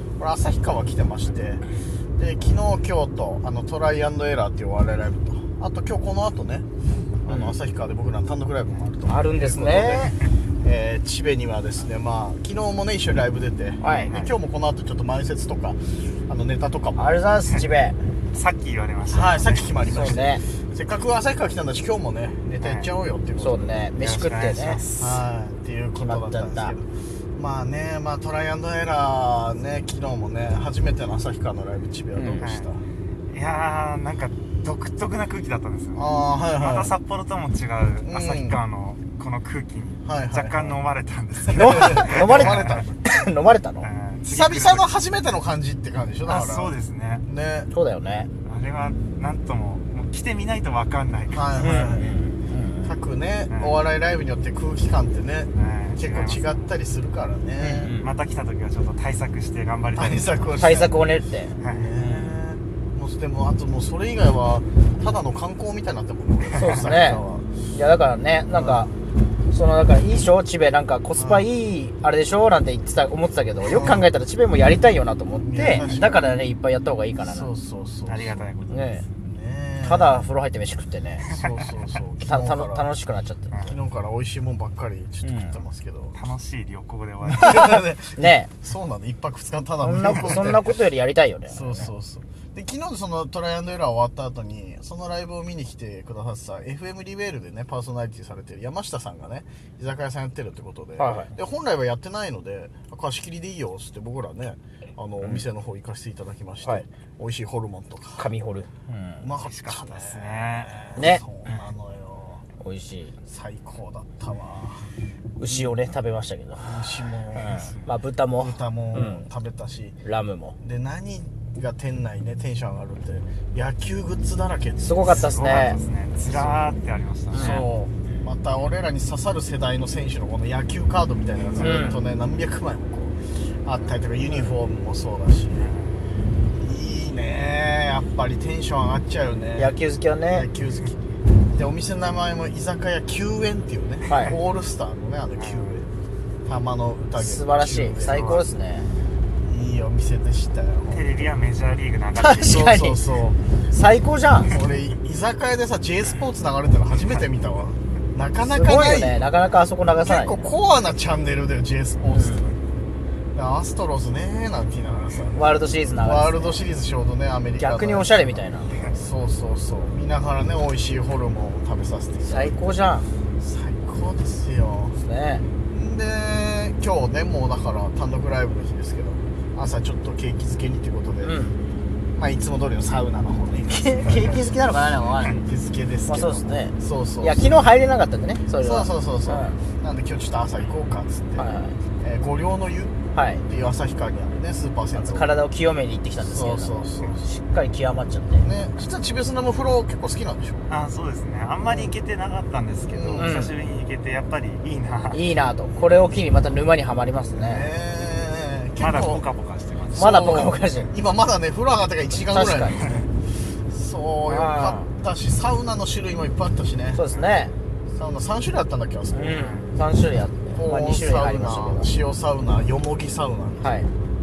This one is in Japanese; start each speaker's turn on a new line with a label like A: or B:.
A: これ旭川来てまして、で、昨日、今日と、あの、トライアンドエラーっていうお笑いライブと、あと今日この後ね、あの、旭川で僕らの単独ライブもあると。
B: あるんですね
A: えー、チベにはですね、まあ、昨日もね一緒にライブ出て、
B: はい
A: で今日もこの後ちょっと前説とかあのネタとかも、
B: ありがとうございますちべ
C: さっき言われました。
A: はい、さっき決まりま
B: そう
A: した、
B: ね
A: せっかく旭川来たんだし今日もねネタやっちゃおうよっていうこと
B: そ
A: で、
B: うね飯食っ
C: よ
B: て
C: ろしくお願
B: ね
C: いしま
A: はいっていうことだったんです
B: 決まっちゃ
A: けどまあね、まあ、トライアンドエラーね昨日もね初めての旭川のライブチベはどうでした、
C: うんいやー、なんか独特な空気だったんですよ。
A: あ
C: ま
A: あはいはい、
C: た札幌とも違
A: うん
C: う旭川のこの空気に
A: はいはいはい
C: 若干飲まれたんですけど。
B: 飲まれ
A: 飲まれた
B: た飲まれたの
C: うん
A: 久々の初めての感じって感じでしょだ
C: あ、
A: から
C: そうですね。
A: ね
B: そうだよね
C: あれはなんとも、もう来てみないとわかんない
A: は
C: 感
A: い
C: じで
A: は
C: す
A: い、
C: ね。
B: うん
A: 各ね、
C: うん
A: お笑いライブによって空気感ってね、
C: はい
A: 結
C: 違います
A: 構違ったりするからね、
B: うん
C: また来た時はちょっと対策して頑張りたい
A: 対
C: です。
A: 策をして
B: 対策を練って
C: はい
A: ねもうでもあともうそれ以外はただの観光みたいになってもんね
B: そうですねいやだからねなんかそのだからいいでしょちべなんかコスパいいあれでしょなんて言ってた思ってたけどよく考えたらちべもやりたいよなと思っ
A: いや
B: て
A: 確かに
B: だからねいっぱいやった方がいいからな
A: そうそうそう
C: ありがたいことです。
B: ね
A: ね
B: ただ風呂入って飯食ってね
A: そうそうそう 昨日
B: たた
A: から
B: の楽しくなっちゃって
A: 昨日から美味しいもんばっかりちょっと食ってますけど、
C: 楽しい旅行で終わり。
B: ね
A: そうなの一泊二日ただ
B: そ
A: の
B: んなそんなことよりやりたいよね
A: そうそうそうで昨日そのトライアンドエラー終わった後にそのライブを見に来てくださってた FM リベールでねパーソナリティされてる山下さんがね居酒屋さんやってるってことで,、
B: はいはい
A: で本来はやってないので貸し切りでいいよっつって僕らねあの、お店の方行かせていただきまして、
B: はい
A: 美味しいホルモンとか
B: 紙掘る、
A: うまかっ
C: しかったたです
A: ね
C: ね。
B: ね
A: そうなのよ
B: うん、美味しい
A: 最高だったわ
B: 牛をね食べましたけど、
A: 牛も
B: まあ豚も
A: 豚も
B: うん
A: 食べたし、
B: ラムも
A: で何が店内ねテンション上がるって野球グッズだらけって
B: すごかったですね
C: すごかったですねずらーってありましたね
A: そうまた俺らに刺さる世代の選手のこの野球カードみたいなのがずっとね、何百枚もこうあったりとかユニフォームもそうだしいいねやっぱりテンション上がっちゃうよね
B: 野球好きはね
A: 野球好きでお店の名前も居酒屋球園っていうね、
B: はい
A: オールスターのねあの球園玉の宴
B: 素晴らしい最高ですね
A: いいお店でしたよ
C: テレビはメジャーリーグ流れてる
B: 確かに
A: そうそうそう
B: 最高じゃん
A: 俺居酒屋でさ J スポーツ流れてるの初めて見たわなかな
B: す
A: か
B: ごい
A: ない
B: よねなかなかあそこ流さな
A: 結
B: い
A: 構コアなチャンネルだよ J スポーツって、アストロズねーなんて言いながらさ
B: ワールドシリーズ流
A: ワー
B: れ
A: ルドシリーズちょうどねアメリカの
B: 逆におしゃれみたいな
A: そうそうそう見ながらね美味しいホルモンを食べさせて
B: 最高じゃん
A: 最高ですよ
B: ね
A: で今日ねもうだから単独ライブの日ですけど朝ちょっと景気づけにってことで、
B: うん
A: まあいつも通りのサウナの方ね景
B: 景気好きなのかななんかわかんない
A: 気づけです
B: ま
A: けど
B: あそうですね
A: そうそう
B: いや昨日入れなかったんでねそれ
A: そ
B: は
A: うそうそうそう、
B: は
A: なんで今日ちょっと朝行こうかっつって、
B: いはいはい
A: えー五稜の湯っ
B: はい
A: ていう旭川にあるねスーパー銭湯
B: 体を清めに行ってきたんですけれど
A: そうそうそう
B: しっかり極まっちゃって
A: ね実はチベスナも風呂結構好きなんでしょ
C: あそうですねあんまり行けてなかったんですけど、
A: うん
C: 久しぶりに行けてやっぱりいいない
B: いなとこれを機にまた沼にはまりますね
A: ええ結構
C: まだポカポカしてます
B: まだポカポカしてる
A: そう今まだね風呂上がってから1時間ぐらい
B: 確かに
A: そうよかったしサウナの種類もいっぱいあったしね
B: そうですね
A: サウナ3種類あったんだっけあそこ、
B: うん3種類あって、まあ、
A: 高
B: 2
A: 温
B: 種類
A: サ
B: あ
A: ウ
B: りましたけ
A: ナ塩サウナよもぎサウナ
B: どはい